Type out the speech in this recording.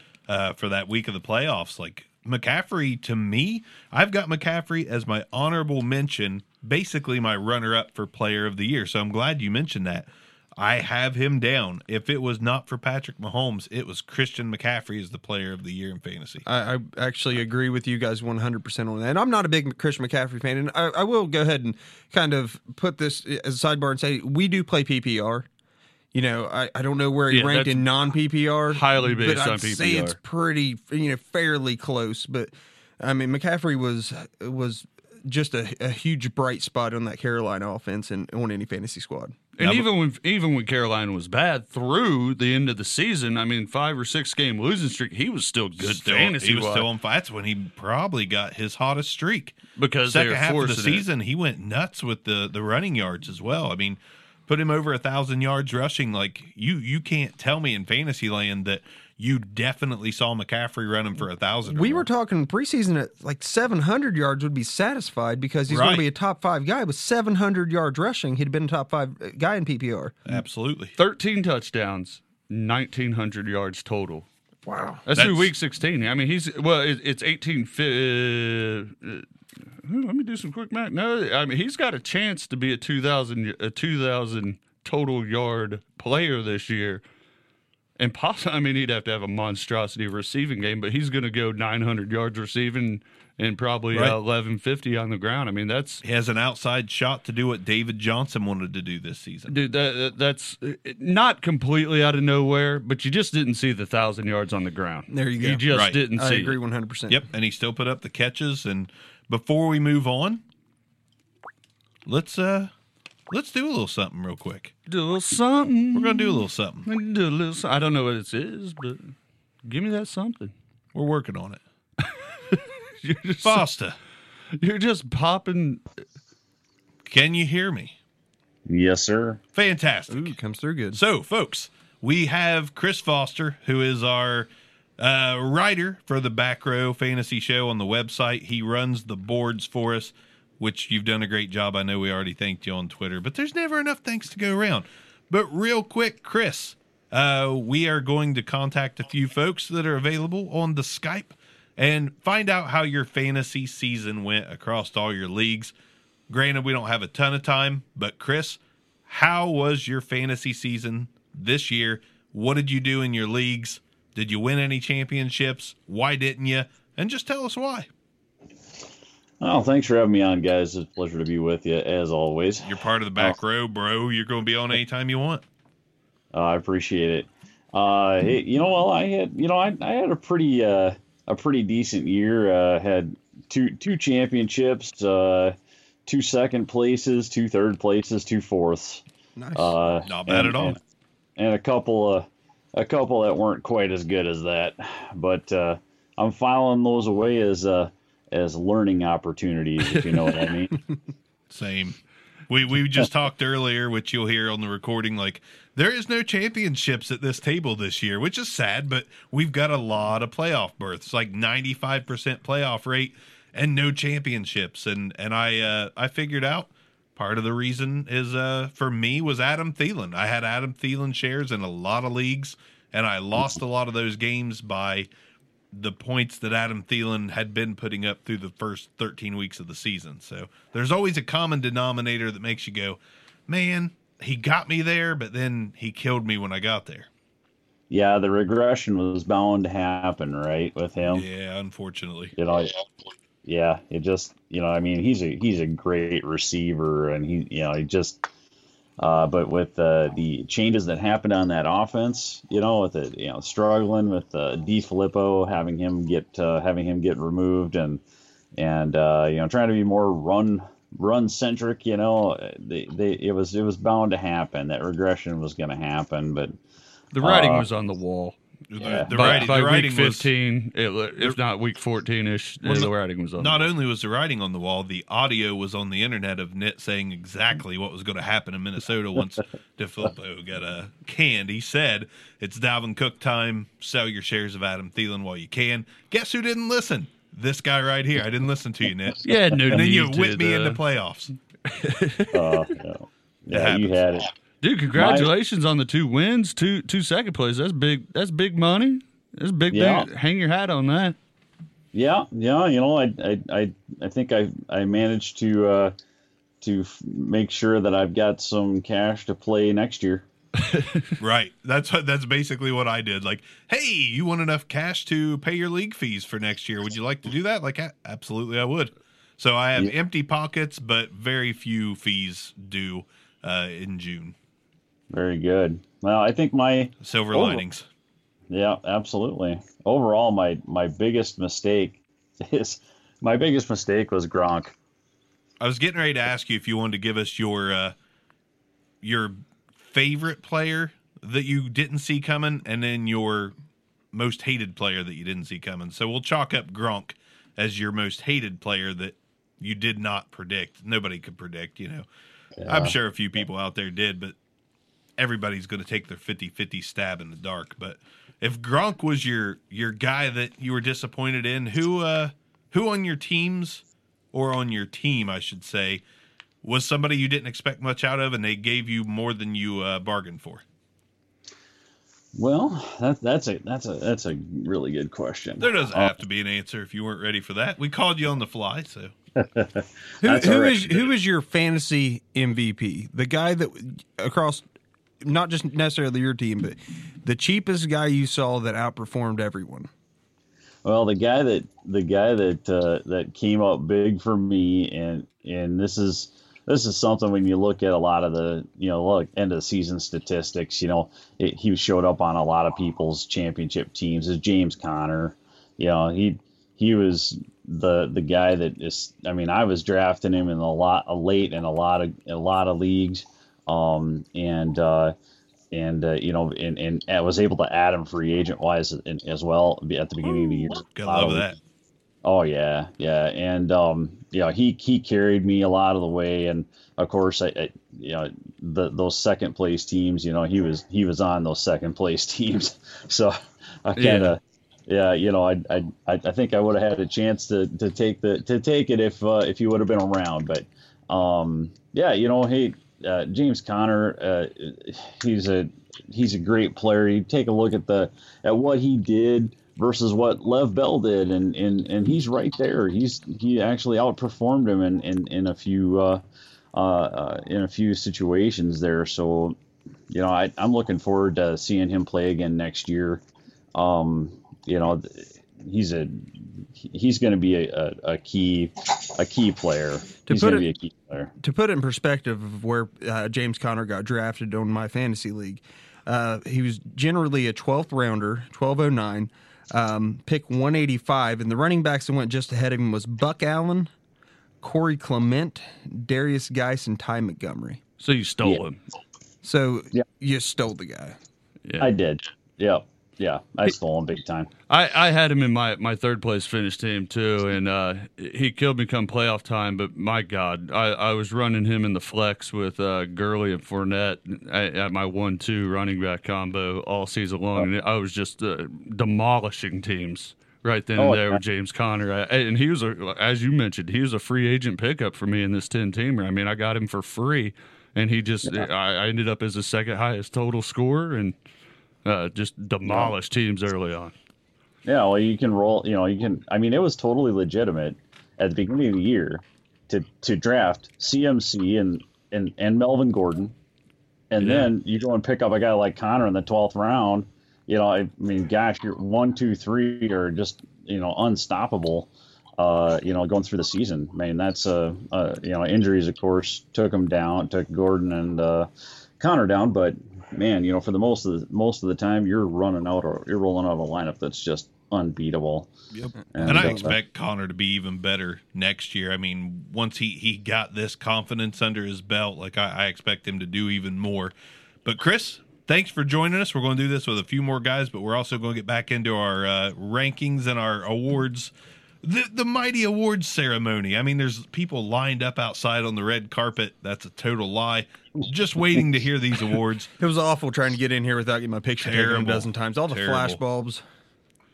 uh, for that week of the playoffs, like McCaffrey to me, I've got McCaffrey as my honorable mention, basically my runner up for player of the year. So I'm glad you mentioned that. I have him down. If it was not for Patrick Mahomes, it was Christian McCaffrey as the player of the year in fantasy. I, I actually agree with you guys 100% on that. And I'm not a big Christian McCaffrey fan. And I, I will go ahead and kind of put this as a sidebar and say we do play PPR. You know, I, I don't know where he Yeah, ranked in non PPR. highly based but I'd on say it's pretty, you know, fairly close. But I mean, McCaffrey was was just a, a huge bright spot on that Carolina offense and on any fantasy squad. And even when even when Carolina was bad through the end of the season, I mean, five or six game losing streak, he was still good Still- fantasy. he was wise still on fire. That's when he probably got his hottest streak. because second half of the forcing it. season, he went nuts with the the running yards as well. I mean, put him over a thousand yards rushing. Like you, you can't tell me in fantasy land that you definitely saw McCaffrey running for a thousand. We more. were talking preseason at like 700 yards would be satisfied because he's going to be a top five guy with 700 yards rushing. He'd been a top five uh, guy in PPR. absolutely. thirteen touchdowns, nineteen hundred yards total. Wow. That's, through week sixteen. I mean, he's well, it's eighteen. Uh, let me do some quick math. No, I mean he's got a chance to be a two thousand a two thousand total yard player this year. And possibly, I mean, he'd have to have a monstrosity receiving game, but he's going to go 900 yards receiving and probably Right. uh, 1150 on the ground. I mean, that's He has an outside shot to do what David Johnson wanted to do this season. dude. That, that- that's uh, not completely out of nowhere, but you just didn't see the thousand yards on the ground. There you go. You just Right. didn't I see. agree 100%. Yep, and he still put up the catches. And before we move on, let's uh let's do a little something real quick. Do a little something. We're gonna do a little something. Do a little. so- I don't know what it is, but give me that something. We're working on it. You're just, Foster, you're just popping. can you hear me? Yes, sir. Fantastic. Ooh, comes through good. So, folks, we have Chris Foster, who is our uh, writer for the Back Row Fantasy Show on the website. He runs the boards for us, which you've done a great job. I know we already thanked you on Twitter, but there's never enough thanks to go around. But real quick, Chris, uh, we are going to contact a few folks that are available on the Skype and find out how your fantasy season went across all your leagues. Granted, we don't have a ton of time, but Chris, how was your fantasy season this year? What did you do in your leagues? Did you win any championships? Why didn't you? And just tell us why. Oh, thanks for having me on, guys. It's a pleasure to be with you as always. You're part of the back row, bro. You're going to be on anytime you want. Uh, I appreciate it. Uh, hey, you know, well, I had, you know, I, I had a pretty, uh, a pretty decent year. Uh, had two, two championships, uh, two second places, two third places, two fourths. Nice. Uh, Not bad and- at all. And, and a couple, uh, a couple that weren't quite as good as that, but uh, I'm filing those away as uh, as learning opportunities, if you know what I mean. Same. We we just talked earlier, which you'll hear on the recording. Like there is no championships at this table this year, which is sad. But we've got a lot of playoff berths, like ninety five percent playoff rate, and no championships. And and I uh, I figured out part of the reason is uh for me was Adam Thielen. I had Adam Thielen shares in a lot of leagues, and I lost a lot of those games by the points that Adam Thielen had been putting up through the first 13 weeks of the season. So there's always a common denominator that makes you go, man, he got me there, but then he killed me when I got there. yeah, the regression was bound to happen, right, with him. Yeah, unfortunately. You know, yeah, it just, you know, I mean, he's a he's a great receiver, and he, you know, he just. Uh, but with uh, the changes that happened on that offense, you know, with it, you know, struggling with uh, DeFilippo, having him get uh, having him get removed, and and uh, you know, trying to be more run run centric, you know, they, they it was it was bound to happen. That regression was going to happen, but The writing Uh, was on the wall. The, Yeah. the by writing, by the week writing was 15, it, if not week 14 ish, Well, the no- writing was on. not the only was the writing on the wall, the audio was on the internet of Nit saying exactly what was going to happen in Minnesota once DeFilippo got uh, canned. He said, It's Dalvin Cook time. Sell your shares of Adam Thielen while you can. Guess who didn't listen? This guy right here. I didn't listen to you, Nit. Yeah, no And then you need whipped me uh, into playoffs. uh, you know, yeah, you had it. Dude, congratulations on the two wins, two two second plays. That's big. That's big money. That's big. Yeah. thing. Hang your hat on that. Yeah, yeah, you know, I, I, I, I think I, I managed to, uh, to f- make sure that I've got some cash to play next year. Right. That's what that's basically what I did. Like, hey, you want enough cash to pay your league fees for next year? Would you like to do that? Like, absolutely, I would. So I have Yeah. empty pockets, but very few fees due uh, in June. Very good. Well, I think my, Silver Oh. linings. yeah, absolutely. Overall, my, my biggest mistake is, my biggest mistake was Gronk. I was getting ready to ask you if you wanted to give us your uh, your favorite player that you didn't see coming, and then your most hated player that you didn't see coming. So we'll chalk up Gronk as your most hated player that you did not predict. Nobody could predict, you know. I'm sure a few people out there did, but everybody's going to take their 50-50 stab in the dark. But if Gronk was your your guy that you were disappointed in, who uh who on your teams or on your team, I should say, was somebody you didn't expect much out of, and they gave you more than you uh, bargained for? Well, that, that's a, that's a, that's a really good question. There doesn't Uh, have to be an answer if you weren't ready for that. We called you on the fly, so Who, That's who all right. is who is your fantasy MVP? The guy that across not just necessarily your team, but the cheapest guy you saw that outperformed everyone. Well, the guy that the guy that uh, that came up big for me, and and this is this is something when you look at a lot of the you know look end of the season statistics. You know, it, he showed up on a lot of people's championship teams. Is James Conner? You know, he he was the the guy that is. I mean, I was drafting him in a lot a late in a lot of a lot of leagues, um, and uh, and uh, you know, and, and I was able to add him free agent wise as well at the beginning of the year. Gotta love Um, that. Oh yeah, yeah, and um, you know he he carried me a lot of the way, and of course I, I you know the those second place teams, you know he was he was on those second place teams, so I kind of yeah. you know I I I think I would have had a chance to to take the to take it if uh, if he would have been around, but um yeah you know hey uh, James Conner uh, he's a he's a great player. You take a look at the at what he did versus what Lev Bell did, and and and he's right there. He's he actually outperformed him in in, in a few uh, uh, uh, in a few situations there. So you know I, I'm looking forward to seeing him play again next year. Um, you know he's a he's going to be a, a, a key a key player. To he's put going to be a key player. to put it in perspective of where uh, James Conner got drafted on my fantasy league, uh, he was generally a 12th rounder, 1209, um, pick 185, and the running backs that went just ahead of him was Buck Allen, Corey Clement, Darius Geis, and Ty Montgomery. So you stole Yeah. him. So Yeah. you stole the guy. Yeah. I did. Yep. Yeah, I stole him big time. I, I had him in my, my third place finish team too, and uh, he killed me come playoff time. But my God, I, I was running him in the flex with uh, Gurley and Fournette at, at my one-two running back combo all season long, and I was just uh, demolishing teams right then Oh, and there yeah. with James Conner. I, and he was a, as you mentioned, he was a free agent pickup for me in this ten teamer. I mean, I got him for free, and he just I, I ended up as the second highest total scorer and. Uh, just demolished teams early on. Yeah, well, you can roll. You know, you can. I mean, it was totally legitimate at the beginning of the year to to draft CMC and and and Melvin Gordon, and Yeah. then you go and pick up a guy like Conner in the twelfth round. You know, I mean, gosh, you're one, two, three are just you know unstoppable. Uh, you know, going through the season. I mean, that's uh, uh you know injuries, of course, took him down, took Gordon and uh, Conner down, but man, you know, for the most of the most of the time, you're running out or you're rolling out a lineup that's just unbeatable. Yep. And, And I uh, expect Conner to be even better next year. I mean, once he, he got this confidence under his belt, like I, I expect him to do even more. But Chris, thanks for joining us. We're going to do this with a few more guys, but we're also going to get back into our uh, rankings and our awards. The, the mighty awards ceremony. I mean, there's people lined up outside on the red carpet. That's a total lie. Just waiting to hear these awards. It was awful trying to get in here without getting my picture taken a dozen times. All the Terrible. flash bulbs.